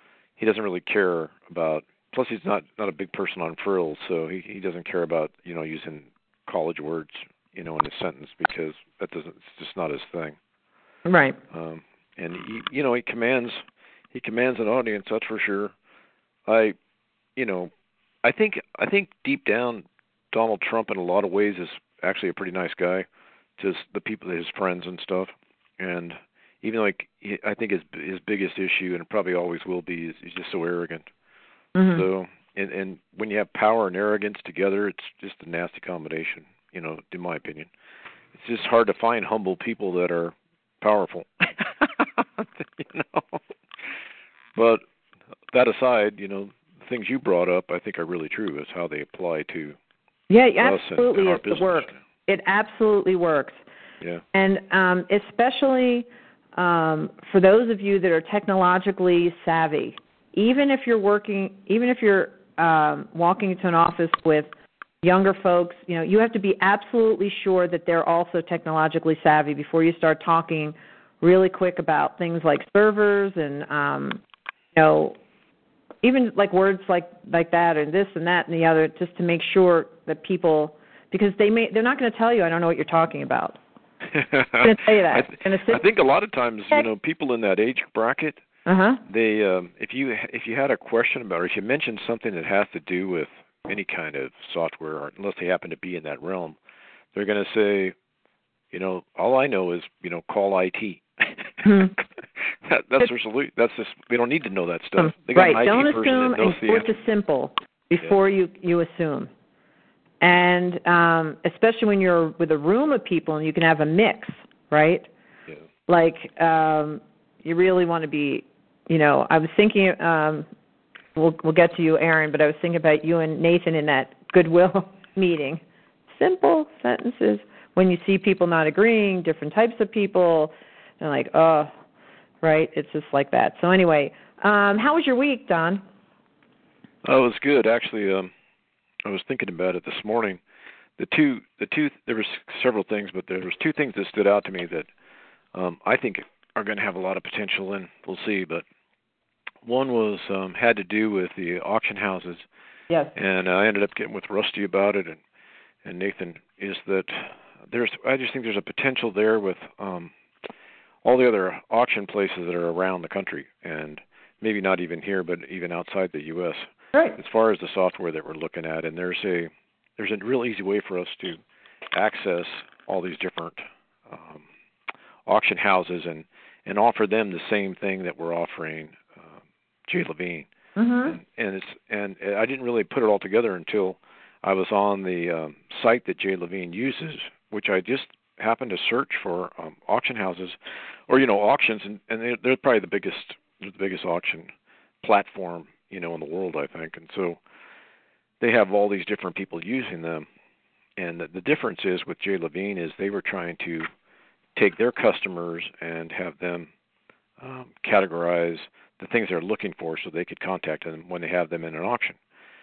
he doesn't really care about. Plus, he's not not a big person on frills, so he he doesn't care about you know using college words you know in a sentence because that doesn't it's just not his thing. Right. Um, and he, you know, he commands he commands an audience. That's for sure. I, you know, I think I think deep down, Donald Trump in a lot of ways is actually a pretty nice guy. to the people, his friends and stuff, and even like he, I think his his biggest issue, and it probably always will be, is he's just so arrogant. Mhm. So, and and when you have power and arrogance together, it's just a nasty combination. You know, in my opinion, it's just hard to find humble people that are powerful. you know. But that aside, you know, the things you brought up, I think are really true. Is how they apply to yeah, and, absolutely. and the business. work. It absolutely works. Yeah. And um, especially um, for those of you that are technologically savvy, even if you're working, even if you're um, walking into an office with younger folks, you know, you have to be absolutely sure that they're also technologically savvy before you start talking really quick about things like servers and um, you know, even like words like like that and this and that and the other, just to make sure that people because they may they're not going to tell you I don't know what you're talking about. gonna tell you that. I, th- I think a lot of times, you know, people in that age bracket, Uh huh. they um if you if you had a question about or if you mentioned something that has to do with any kind of software or unless they happen to be in that realm they're going to say you know all i know is you know call it Hmm. that, that's their solution that's just we don't need to know that stuff they got right. an IT Don't assume and to answer. simple before you you assume. And um, especially when you're with a room of people and you can have a mix, right? yeah. Like um, you really want to be, you know. I was thinking. Um, we'll we'll get to you, Aaron, but I was thinking about you and Nathan in that goodwill meeting. Simple sentences. When you see people not agreeing, different types of people, and like, oh, right? It's just like that. So anyway, um, how was your week, Don? Oh, it was good actually. Um, I was thinking about it this morning. The two, the two, there was several things, but there was two things that stood out to me that um, I think are going to have a lot of potential, and we'll see. But one was um, had to do with the auction houses, Yes. and I ended up getting with Rusty about it, and and Nathan is that there's I just think there's a potential there with um, all the other auction places that are around the country, and maybe not even here, but even outside the U.S Right. as far as the software that we're looking at and there's a there's a real easy way for us to access all these different um, auction houses and and offer them the same thing that we're offering Jay Levine. Mhm. and, and it's and I didn't really put it all together until I was on the um, site that Jay Levine uses which I just happened to search for um, auction houses or you know auctions. And, and they're, they're probably the biggest the biggest auction platform you know in the world I think. And so they have all these different people using them. And the, the difference is with Jay Levine is they were trying to take their customers and have them um, categorize the things they're looking for so they could contact them when they have them in an auction.